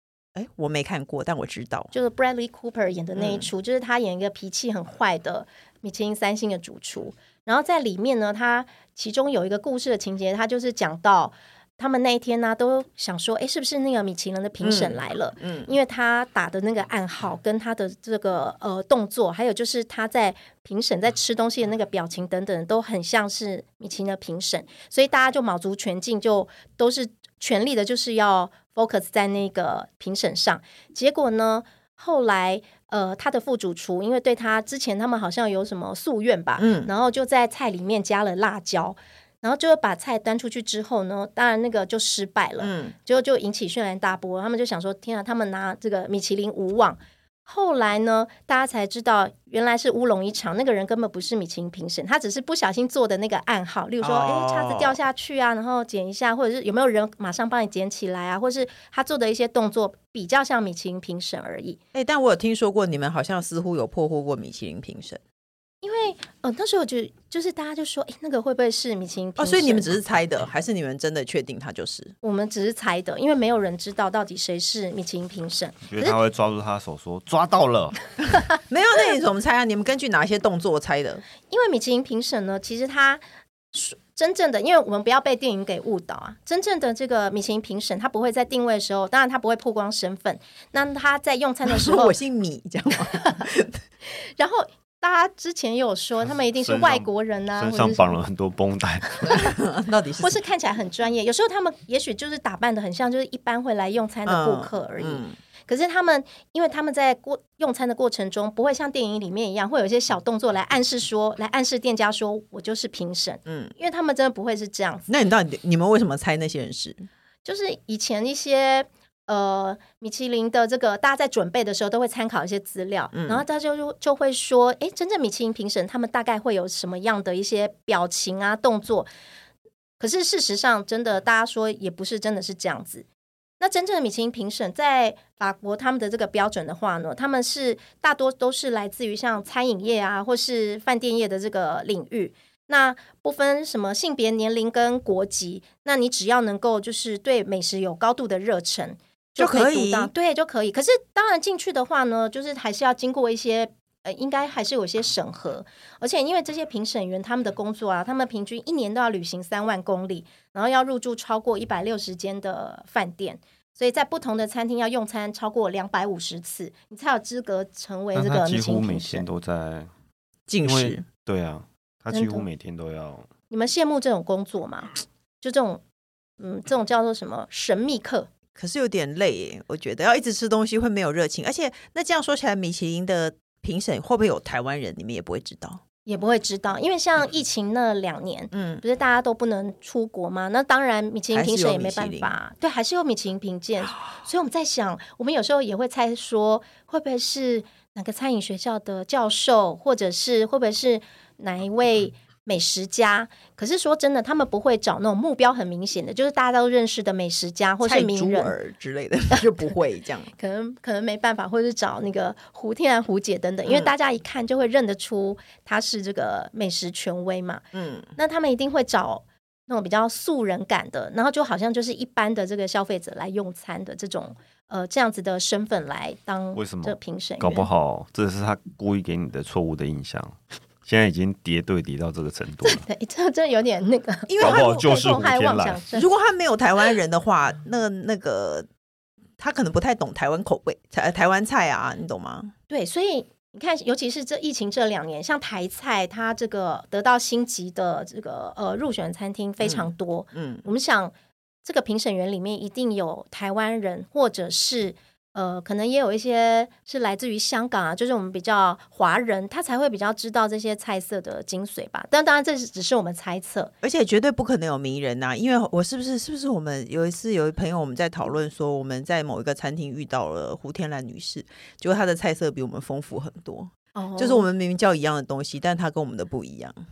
哎，我没看过，但我知道。就是 Bradley Cooper 演的那嗯一出，就是他演一个脾气很坏的米其林三星的主厨。然后在里面呢，他其中有一个故事的情节，他就是讲到他们那一天呢、都想说，哎，是不是那个米其林的评审来了？嗯因为他打的那个暗号，跟他的这个呃动作，还有就是他在评审在吃东西的那个表情等等，都很像是米其林的评审，所以大家就卯足全劲，就都是全力的就是要 focus 在那个评审上。结果呢，后来呃，他的副主厨因为对他之前他们好像有什么夙愿吧，嗯然后就在菜里面加了辣椒，然后就把菜端出去之后呢，当然那个就失败了，嗯，结果就引起轩然大波。他们就想说：“天啊，他们拿这个米其林无望。”后来呢，大家才知道原来是乌龙一场，那个人根本不是米其林评审，他只是不小心做的那个暗号，例如说，哎、哦叉子掉下去啊，然后捡一下，或者是有没有人马上帮你捡起来啊，或是他做的一些动作比较像米其林评审而已。哎、但我有听说过你们好像似乎有破获过米其林评审因为呃，那时候就就是大家就说，哎，那个会不会是米其林评哦，审？所以你们只是猜的，还是你们真的确定他就是？我们只是猜的，因为没有人知道到底谁是米其林评审。我觉得他会抓住他的手说抓到了，没有，那你怎么猜啊？你们根据哪些动作猜的？因为米其林评审呢，其实他真正的，因为我们不要被电影给误导啊，真正的这个米其林评审，他不会在定位的时候，当然他不会曝光身份，那他在用餐的时说候 我，姓米，这样吗？ 然后。大家之前也有说，他们一定是身上外国人呐、或身者上是绑了很多绷带，到底是或是看起来很专业。有时候他们也许就是打扮的很像，就是一般会来用餐的顾客而已。嗯可是他们，因为他们在过用餐的过程中，不会像电影里面一样，会有一些小动作来暗示说，来暗示店家说我就是评审。嗯，因为他们真的不会是这样子，那你到底你们为什么猜那些人是？就是以前一些呃米其林的这个大家在准备的时候都会参考一些资料，然后大家就就会说，诶，真正米其林评审他们大概会有什么样的一些表情啊动作？可是事实上，真的大家说也不是真的是这样子。那真正的米其林评审在法国他们的这个标准的话呢，他们是大多都是来自于像餐饮业啊，或是饭店业的这个领域。那不分什么性别、年龄跟国籍，那你只要能够就是对美食有高度的热忱，就可可以独当对就可以。可是当然进去的话呢，就是还是要经过一些呃，应该还是有一些审核，而且因为这些评审员他们的工作啊，他们平均一年都要旅行三万公里，然后要入住超过一百六十间的饭店。所以在不同的餐厅要用餐超过两百五十次，你才有资格成为但这他个几米其林乎每评天审。都在，进因食为对啊，他真几的乎每天都要。你们羡慕这种工作吗？就这种，嗯，这种叫做什么神秘客？可是有点累耶，我觉得要一直吃东西会没有热情，而且那这样说起来，米其林的评审会不会有台湾人？你们也不会知道。也不会知道，因为像疫情那两年，嗯，不是大家都不能出国吗？那当然，米其林啊评审也没办法，对，还是有米其林评鉴，所以我们在想，我们有时候也会猜说，会不会是哪个餐饮学校的教授，或者是会不会是哪一位美食家？可是说真的，他们不会找那种目标很明显的，就是大家都认识的美食家或蔡是名珠人。儿之类的 就不会这样。可能可能没办法，或者是找那个胡天然、胡姐等等，因为大家一看就会认得出他是这个美食权威嘛。 嗯，那他们一定会找那种比较素人感的，然后就好像就是一般的这个消费者来用餐的这种呃这样子的身份来当为什么这评审员搞不好这是他故意给你的错误的印象，现在已经叠对叠到这个程度了。 对这这有点那个因为搞他不如好果就是被胡迫害天妄来想，症如。果他没有台湾人的话，那那个他可能不太懂台湾口味、台台湾菜啊，你懂吗？对，所以你看，尤其是这疫情这两年，像台菜，它这个得到星级的这个呃入选餐厅非常多。嗯，我们想，这个评审员里面一定有台湾人，或者是呃，可能也有一些是来自于香港啊，就是我们比较华人，他才会比较知道这些菜色的精髓吧。但当然，这是只是我们猜测。而且绝对不可能有名人呐、因为我是不是是不是我们有一次有一朋友我们在讨论说我们在某一个餐厅遇到了胡天兰女士，结果她的菜色比我们丰富很多，哦就是我们明明叫一样的东西，但她跟我们的不一样。